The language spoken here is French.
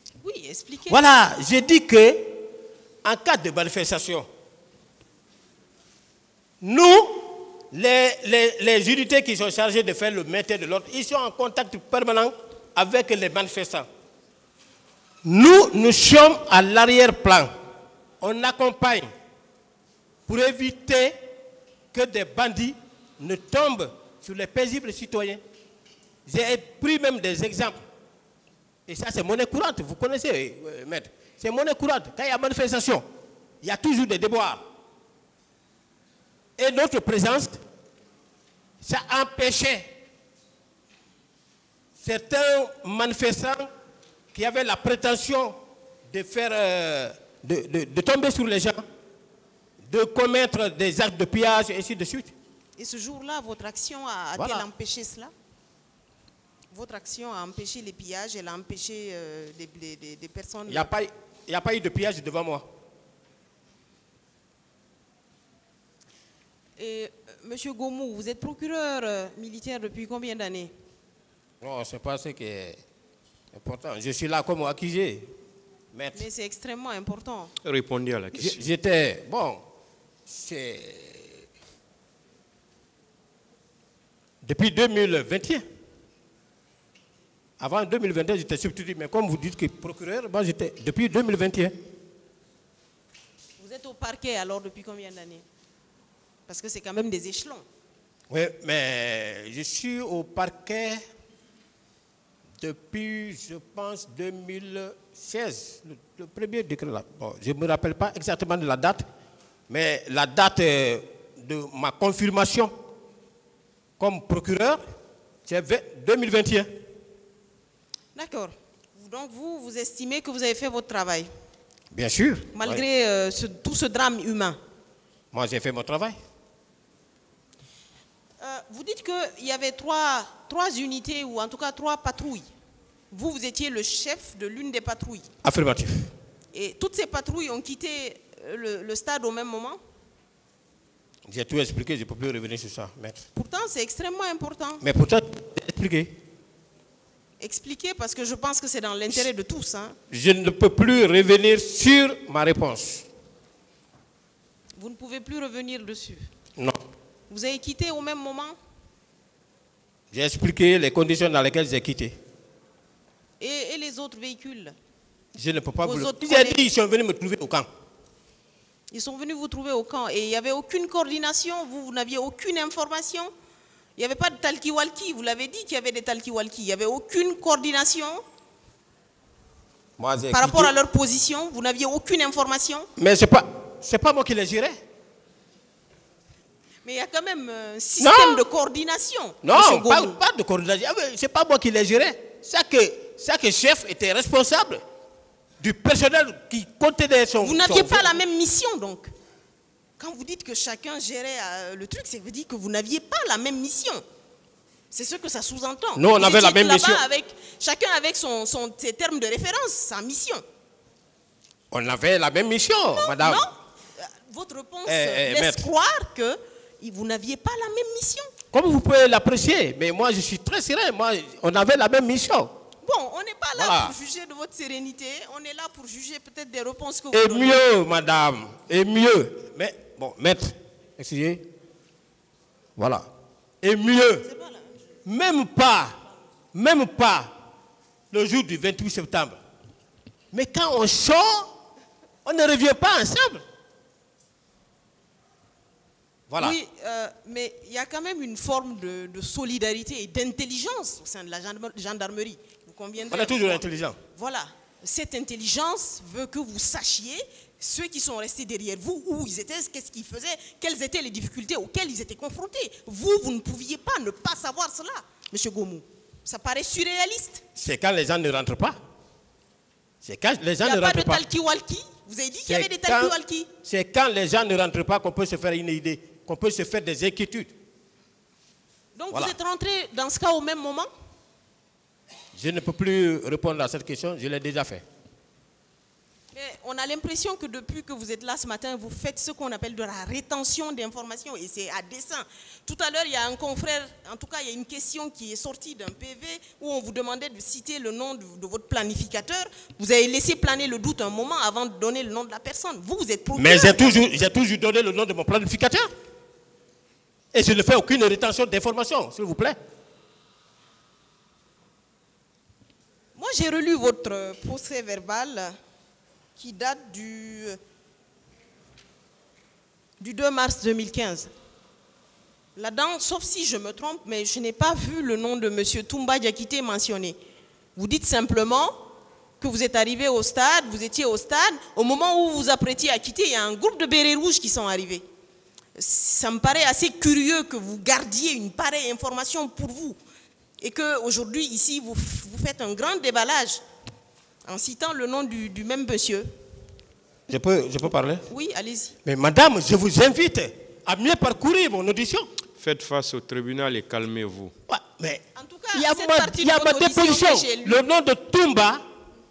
Oui, expliquez. Voilà, j'ai dit que en cas de manifestation, nous, les, les- les unités qui sont chargées de faire le maintien de l'ordre, ils sont en contact permanent avec les manifestants. Nous, nous sommes à l'arrière-plan. On accompagne pour éviter que des bandits ne tombent sur les paisibles citoyens. J'ai pris même des exemples. Et ça, c'est monnaie courante. Vous connaissez, euh, maître. C'est monnaie courante. Quand il y a manifestation, il y a toujours des déboires. Et notre présence, ça empêchait certains manifestants qui avaient la prétention de faire, euh, de, de- de tomber sur les gens, de commettre des actes de pillage, et ainsi de suite. Et ce jour-là, votre action a-t-elle Voilà. empêché cela? Votre action a empêché les pillages, elle a empêché euh, des, des- des- des personnes. Il n'y a, pas- il n'y a pas eu de pillage devant moi. Et, euh, Monsieur Gomou, vous êtes procureur euh, militaire depuis combien d'années? Non, c'est pas ce qui est important. Je suis là comme accusé. Maître. Mais c'est extrêmement important. Répondez à la question. J'étais. Bon, c'est. Depuis 2021. Avant 2021, j'étais substitut, mais comme vous dites que procureur, moi j'étais depuis 2021. Vous êtes au parquet alors depuis combien d'années? Parce que c'est quand même des échelons. Oui, mais je suis au parquet depuis, je pense, 2016. Le, le premier décret là. Bon, je ne me rappelle pas exactement de la date, mais la date euh, de ma confirmation comme procureur, c'est vingt- 2021. D'accord. Donc vous, vous estimez que vous avez fait votre travail, Bien sûr. malgré euh, ce- tout ce drame humain? Moi, j'ai fait mon travail. Euh, vous dites qu'il y avait trois, trois unités, ou en tout cas trois patrouilles. Vous, vous étiez le chef de l'une des patrouilles. Affirmatif. Et toutes ces patrouilles ont quitté euh, le, le stade au même moment? J'ai tout expliqué, je ne peux plus revenir sur ça, maître. Pourtant, c'est extrêmement important. Mais pourtant, expliqué. Expliquer parce que je pense que c'est dans l'intérêt de tous. hein. Je ne peux plus revenir sur ma réponse. Vous ne pouvez plus revenir dessus. Non. Vous avez quitté au même moment? J'ai expliqué les conditions dans lesquelles j'ai quitté. et, et les autres véhicules? Je ne peux pas Vos vous le... J'ai dit, ils sont venus me trouver au camp. Ils sont venus vous trouver au camp et il n'y avait aucune coordination, vous, vous n'aviez aucune information? Il n'y avait pas de talkie-walkie, vous l'avez dit qu'il y avait des talkie-walkie. Il n'y avait aucune coordination Moi, par rapport à leur position, vous n'aviez aucune information. Mais ce n'est pas, pas moi qui les gérais. Mais il y a quand même un système Non. de coordination. Non, pas, pas de coordination. Ah, Ce n'est pas moi qui les gérais. Chaque, chaque chef était responsable du personnel qui contenait son... Vous n'aviez pas la même mission donc. Quand vous dites que chacun gérait euh, le truc, c'est que vous dites que vous n'aviez pas la même mission. C'est ce que ça sous-entend. Nous, on avait la même mission. Avec, chacun avec son, son- ses termes de référence, sa mission. On avait la même mission, madame. Non Euh, Votre réponse Eh, eh, laisse croire que vous n'aviez pas la même mission. Comme vous pouvez l'apprécier, mais moi, je suis très serein. Moi, on avait la même mission. Bon, on n'est pas là Voilà. pour juger de votre sérénité, on est là pour juger peut-être des réponses que vous Et donnez. mieux, madame. Et mieux. Mais, bon, maître, excusez. Voilà. Et mieux. Même pas, même pas le jour du 28 septembre. Mais quand on sort, on ne revient pas ensemble. Voilà. Oui, euh, mais il y a quand même une forme de, de solidarité et d'intelligence au sein de la gendarme- gendarmerie. Vous conviendrez On est toujours intelligent. Voilà. Cette intelligence veut que vous sachiez ceux qui sont restés derrière vous, où ils étaient, qu'est-ce qu'ils faisaient, quelles étaient les difficultés auxquelles ils étaient confrontés. Vous, vous ne pouviez pas ne pas savoir cela, Monsieur Gomou. Ça paraît surréaliste. C'est quand les gens ne rentrent pas. C'est quand les Il gens n'y a ne pas de rentrent pas. talkie-walkie. Vous avez dit qu'il y avait des talkie-walkie. C'est quand les gens ne rentrent pas qu'on peut se faire une idée, qu'on peut se faire des inquiétudes. Donc Voilà. vous êtes rentré dans ce cas au même moment? Je ne peux plus répondre à cette question, je l'ai déjà fait. Mais on a l'impression que depuis que vous êtes là ce matin, vous faites ce qu'on appelle de la rétention d'informations et c'est à dessein. Tout à l'heure, il y a un confrère, en tout cas, il y a une question qui est sortie d'un PV où on vous demandait de citer le nom de, de votre planificateur. Vous avez laissé planer le doute un moment avant de donner le nom de la personne. Vous, vous êtes procureur. Mais j'ai toujours, j'ai toujours donné le nom de mon planificateur. Et je ne fais aucune rétention d'informations, s'il vous plaît. Moi, j'ai relu votre euh, procès verbal qui date du, du 2 mars 2015. Là-dedans, sauf si je me trompe, mais je n'ai pas vu le nom de M. Toumba Diakité mentionné. Vous dites simplement que vous êtes arrivé au stade, vous étiez au stade, au moment où vous vous apprêtiez à quitter, il y a un groupe de bérets rouges qui sont arrivés. Ça me paraît assez curieux que vous gardiez une pareille information pour vous et qu'aujourd'hui, ici, vous, vous faites un grand déballage en citant le nom du, du même monsieur. Je peux, je peux parler? Oui, allez-y. Mais madame, je vous invite à mieux parcourir mon audition. Faites face au tribunal et calmez-vous. Ouais, mais En tout cas, il y a cette ma, partie il y a de ma déposition. Le nom de Toumba